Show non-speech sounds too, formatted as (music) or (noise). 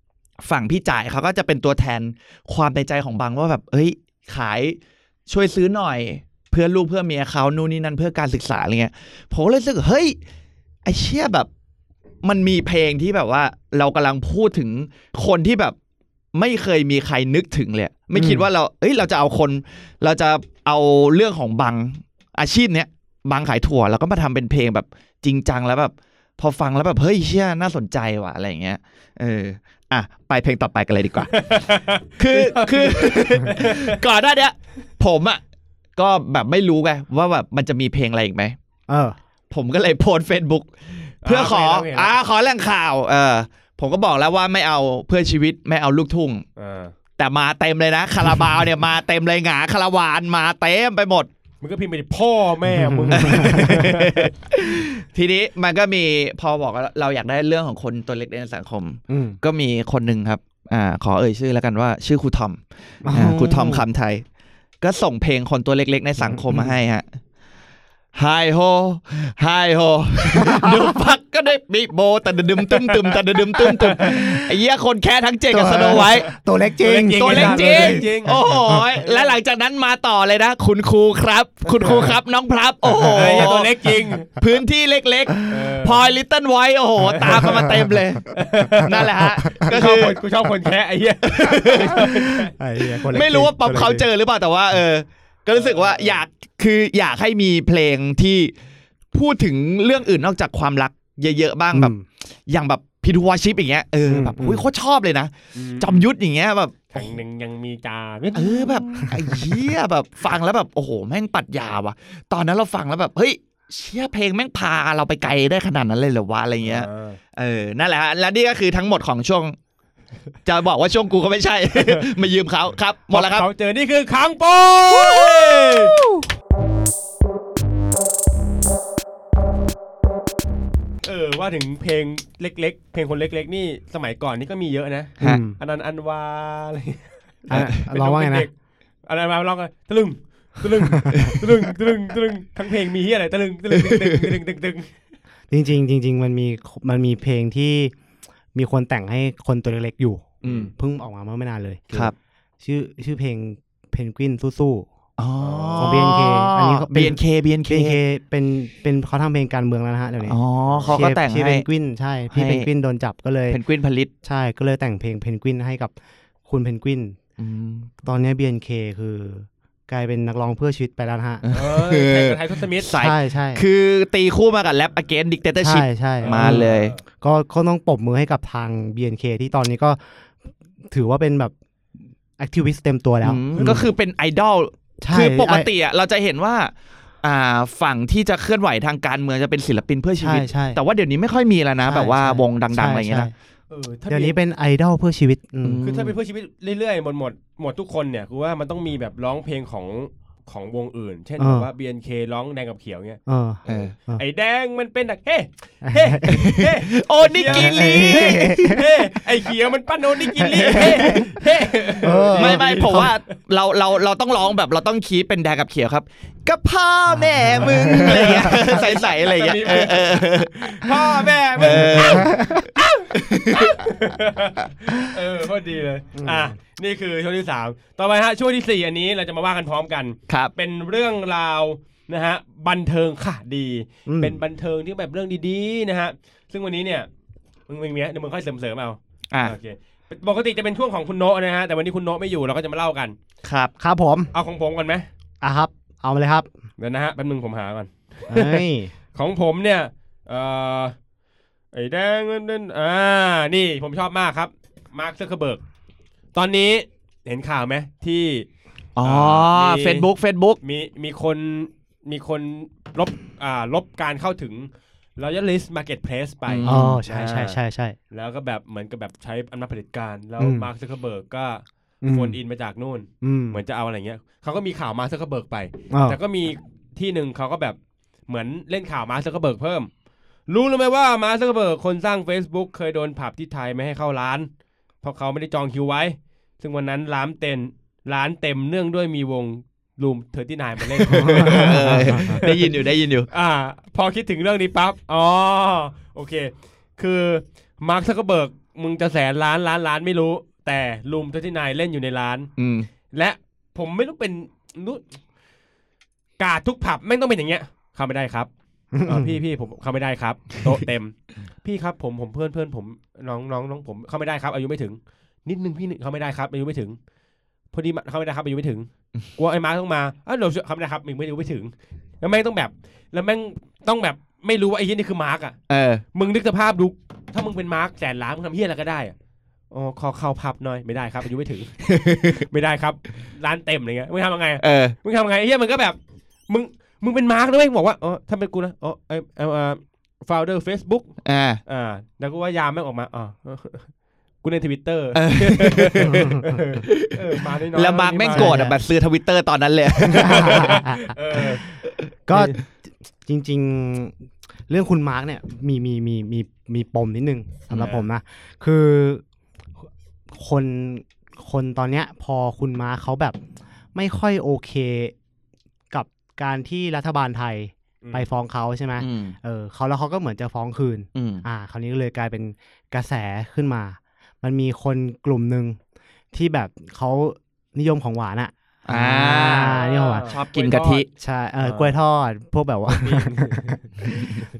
ฝั่งพี่จ่ายเขาก็จะเป็นตัวแทนความในใจของบังว่าแบบ เอ้ย ขายช่วยซื้อหน่อย เพื่อลูกเพื่อเมียเขานู่นนี่นั่นเพื่อการศึกษาอะไรเงี้ยผมเลยรู้สึกเฮ้ยไอเชี่ยแบบ มันมีเพลงที่แบบว่า เรากำลังพูดถึงคนที่แบบ ไม่เคยมีใครนึกถึงเลย ไม่คิดว่าเราเอ้ยเราจะเอาคน เราจะเอาเรื่องของบังอาชีพเนี้ยบังขายถั่วแล้วก็มาทำเป็นเพลงแบบจริงจังแล้วแบบ พอฟังแล้วแบบ เฮ้ยเชี่ยน่าสนใจว่ะอะไรอย่างเงี้ยเอออ่ะไปเพลงต่อไปกันเลยดีกว่า คือคือ ก่อนหน้าเนี้ยผมอ่ะก็แบบไม่รู้ไงว่าแบบมันจะมีเพลงอะไรอีกไหม เออ ผมก็เลยโพสเฟซบุ๊กเพื่อขอ โอเคแล้วโอเคแล้ว อ่าขอแหล่งข่าว เออ ผมก็บอกแล้วว่าไม่เอาเพื่อชีวิตไม่เอาลูกทุ่ง อ่า แต่มาเต็มเลยนะคาราบาวเนี่ยมาเต็มเลยหงาคาราวานมาเต็มไปหมด (laughs) มึงก็พิมพ์ไปดิพ่อแม่มึง ทีนี้มันก็มีพอบอกว่าเราอยากได้เรื่องของคนตัวเล็กในสังคม อืม ก็มีคนหนึ่งครับ อ่า ขอเอ่ยชื่อแล้วกันว่า ชื่อครูทอมอ่าครูทอมคำไทย ก็ส่งเพลงคนตัวเล็กๆในสังคมมาให้ฮะไฮโฮไฮโฮ (laughs) ดูปักก็ได้บีบโบตัดดึมตึมตึมตัดดึมตึมตึมไอ้เหี้ยคนแค่ทั้งเจดกับสโนไวท์ ตัวเล็กจริง ตัวเล็กจ ตัวเล็กจริ ริง ง โอ้โหและหลังจากนั้นมาต่อเลยนะ คุณครูครับ คุณครูครับน้องพรับ โอ้โห เฮ้ยตัวเล็กจริง พื้นที่เล็ก เ ๆพอยลิตเติ้ลไวโอ้โห ตามกันมาเต็มเลย นั่นแหละฮะ ก็ ช คื อบ อ คนกูชอบคนแค่ไอ้เหี้ย ไอ้เหี้ยคนเล็กจง ไม่รู้ว่าป๊อป ตัวล็ก เขาเจอหรือเปล่าแต่ว่า เออ ก็รู้สึกว่าอยากคืออยากให้มีเพลงที่พูดถึงเรื่องอื่นนอกจากความรักเยอะๆบ้างแบบ อืม อย่างแบบพิทูวาชิปอย่างเงี้ยเออแบบอุ้ยโคตรชอบเลยนะจอมยุทธอย่างเงี้ยแบบ แห่งหนึ่งยังมีจา เออแบบไอ้เหี้ยแบบฟังแล้วแบบโอ้โหแม่งปรัดยาว่ะ ตอนนั้นเราฟังแล้วแบบเฮ้ยเชี่ยเพลงแม่งพาเราไปไกลได้ขนาดนั้นเลยเหรอวะอะไรเงี้ยเออนั่นแหละฮะและนี่ก็คือทั้งหมดของช่วง จะบอกว่าช่วงกูก็ไม่ใช่ (laughs) มายืมเขาครับหมดแล้วครับ เขาเจอนี่คือค้างโป้เออว่าถึงเพลงเล็ก ๆ เพลงคนเล็ก ๆ นี่สมัยก่อนนี่ก็มีเยอะนะ ฮะ อันนั้นต์อันวาอะไรเงี้ย อ่ะ เป็ ร้องว่าไงเป็นะเด็กอันนั้นต์อันวาร้องกันตะลึงตะลึงตะลึงตะลึงตะลึงทั้งเพลงมีเหียอะไรตะลึงตะลึงตึงตึงตึงตึงตึง จริงๆจริงๆมันมีมันมีเพลงที่มีคนแต่งให้คนตัวเล็กๆอยู่ อืม เพิ่งออกมาเมื่อไม่นานเลย ครับ ชื่อชื่อเพลงเพนกวินสู้ อ๋อ ๆของ BNK อันนี้เขา BNK BNK BNK เป็นเป็นเขาทำเพลงการเมืองแล้วนะฮะเดี๋ยวนี้ อ๋อเขาก็แต่ง ชื่อเพ ให้ นกวินใช่พี่ ให้ เพนกวินโดนจับก็เลย เพนกวินผลิต ใช่ก็เลยแต่งเพลงเพนกวินให้กับคุณเพนกวิน อืม ตอนเนี้ย BNK คือ กลายเป็นนักร้องเพื่อชีวิตไปแล้วนะฮะ เออใครกับไทยทศมิตร สาย ใช่ใช่ คือตีคู่มากับแรป against dictatorship ใช่ใช่ มาเลย ก็ก็ต้องปรบมือให้กับทาง BNK ที่ตอนนี้ก็ถือว่าเป็นแบบแอคทิวิสต์เต็มตัวแล้ว ก็คือเป็นไอดอล ใช่ คือปกติอะเราจะเห็นว่า อ่าฝั่งที่จะเคลื่อนไหวทางการเมืองจะเป็นศิลปินเพื่อชี ใช่ วิต ใช่ แต่ว่าเดี๋ยวนี้ไม่ค่อยมีแล้วนะ ใช่ แบบว่าวงดัง ๆ ใช่ อะไรเงี้ยนะ ใช่ เออถ้า เดี๋ยว มี นี้เป็นไอดอลเพื่อชีวิตอืม คือถ้าเป็นเพื่อชีวิตเรื่อยๆหมดหมดหมดทุกคนเนี่ยคือว่ามันต้องมีแบบร้องเพลงของของวงอื่น เช่น เออ แบบว่า BNK ร้องแดงกับเขียวเนี่ย เออ เออ อ ไอ้แดงมันเป็นดักเฮ้เฮ้เฮ้ โอนิกิลี เฮ้เฮ้ไอ้เขียวมันปั้นโอนิกิลีเฮ้เฮ้ เออ ไม่ไม่ผมว่าเราเราเราต้องร้องแบบเราต้องคีดเป็นแดงกับเขียวครับกับพ่อแม่มึงอะไรเงี้ย (laughs) ใสๆอะไรเงี้ยเออเออเออ พ่อแม่มึง เออ เออโคตรดีเลย อ่ะนี่คือช่วงที่สามต่อไปฮะช่วงที่สี่อันนี้เราจะมาว่ากันพร้อมกัน ครับ เป็นเรื่องราวนะฮะบันเทิงค่ะดี อืม เป็นบันเทิงที่แบบเรื่องดีๆนะฮะ ซึ่งวันนี้เนี่ยมึงมึงเนี้ยเดี๋ยวมึงค่อยเสริมๆเอา อ่ะ โอเคปกติจะเป็นช่วงของคุณโนะนะฮะ แต่วันนี้คุณโนะไม่อยู่เราก็จะมาเล่ากัน ครับ ครับผม เอาของผมก่อนไหม อ่ะครับ เอามาเลยครับ เดี๋ยวนะฮะแป๊บนึงผมหาก่อน เฮ้ย ของผมเนี่ยเอ่อไอ้แดงนั่นๆอ่านี่ผมชอบมากครับมาร์คซักเคเบิร์กตอนนี้เห็นข่าวไหมที่ อ๋อ อ่ามี Facebook Facebook มีมีคนมีคนลบอ่าลบการเข้าถึง Royalist Marketplace ไป อืม อ๋อใช่ใช่ใช่ใช่ แล้วก็แบบเหมือนกับแบบใช้อำนาจเผด็จการแล้ว อืม มาร์คซักเคเบิร์กก็ อืม โฟนอินมาจากนู่น อืม เหมือนจะเอาอะไรเงี้ยเขาก็มีข่าวมาร์คซักเคเบิร์กไป อ้าว แต่ก็มีที่หนึ่งเขาก็แบบเหมือนเล่นข่าวมาร์คซักเคเบิร์กเพิ่ม รู้หรือไหมว่ามาร์คซักเคเบิร์กคนสร้าง Facebook เคยโดนผับที่ไทยไม่ให้เข้าร้าน เพราะเขาไม่ได้จองคิวไว้ ซึ่งวันนั้นร้านเต็มร้านเต็มเนื่องด้วยมีวงรูมเธอที่นายมาเล่น เออได้ยินอยู่ได้ยินอยู่ อ่าพอคิดถึงเรื่องนี้ปั๊บ อ๋อ โอเค คือมาร์คซักเบิร์กมึงจะแสนล้านล้านล้านไม่รู้ แต่ลุมเจ้าที่นายเล่นอยู่ในร้าน อืม และผมไม่รู้เป็นรู้กาดทุกผับไม่งต้องเป็นอย่างเงี้ย เข้าไม่ได้ครับเออพี่พี่ผมเข้าไม่ได้ครับ โต๊ะเต็ม (laughs) พี่ครับผมผมเพื่อนเพื่อนผมน้องน้องน้องผมเข้าไม่ได้ครับ อายุไม่ถึง นิดนึงพี่หนึ่งเข้าไม่ได้ครับ อายุไม่ถึง พอดีมาเข้าไม่ได้ครับอายุไม่ถึงกลัวไอ้มาร์คต้องมาอ้าวเดี๋ยวเข้าไม่ได้ครับมึงไม่อายุไม่ถึง แล้วแม่งต้องแบบ แล้วแม่งต้องแบบไม่รู้ว่าไอ้ยี่นี่คือมาร์กอ่ะ เออ มึงนึกสภาพดู ถ้ามึงเป็นมาร์กแสนล้านมึงทำเฮี้ยอะไรก็ได้อะอ๋อขอเข้าพับหน่อยไม่ได้ครับอายุไม่ถึง (laughs) ไม่ได้ครับ ร้านเต็มอะไรเงี้ยมึงทำยังไงอะ เออ มึงทำยังไงไอ้เฮี้ยมันก็แบบ มึงมึงเป็นมาร์กแล้วแม่งบอกว่าอ๋อถ้าเป็นกูนะอ๋อไอเออเออ ฟาวเดอร์ Facebook อ่า อ่าแล้วก็ว่ายามแม่งออกมาอ๋อ (laughs) กูในทวิตเตอร์ (laughs) เออ (laughs) มาน้อยๆ แล้วมาร์กแม่ง า โกรธอ่ะมาซื้อทวิตเตอร์ตอนนั้นเลย เออ ก็จริงๆเรื่องคุณมาร์กเนี่ยมีมีมีมีมีปมนิดนึงสำหรับผมนะ คือคนคนตอนเนี้ยพอคุณมาร์กเขาแบบไม่ค่อยโอเคกับการที่รัฐบาลไทย อืม ไปฟ้องเขาใช่ไหม อืม เออเขาแล้วเขาก็เหมือนจะฟ้องคืน อืม อ่า คราวนี้ก็เลยกลายเป็นกระแสขึ้นมา มันมีคนกลุ่มหนึ่งที่แบบเขานิยมของหวานอะ อ่า นิยมของหวาน ชอบกินกะ (laughs) ทิ ใช่เออ เออ กล้วยทอด พวกแบบว่า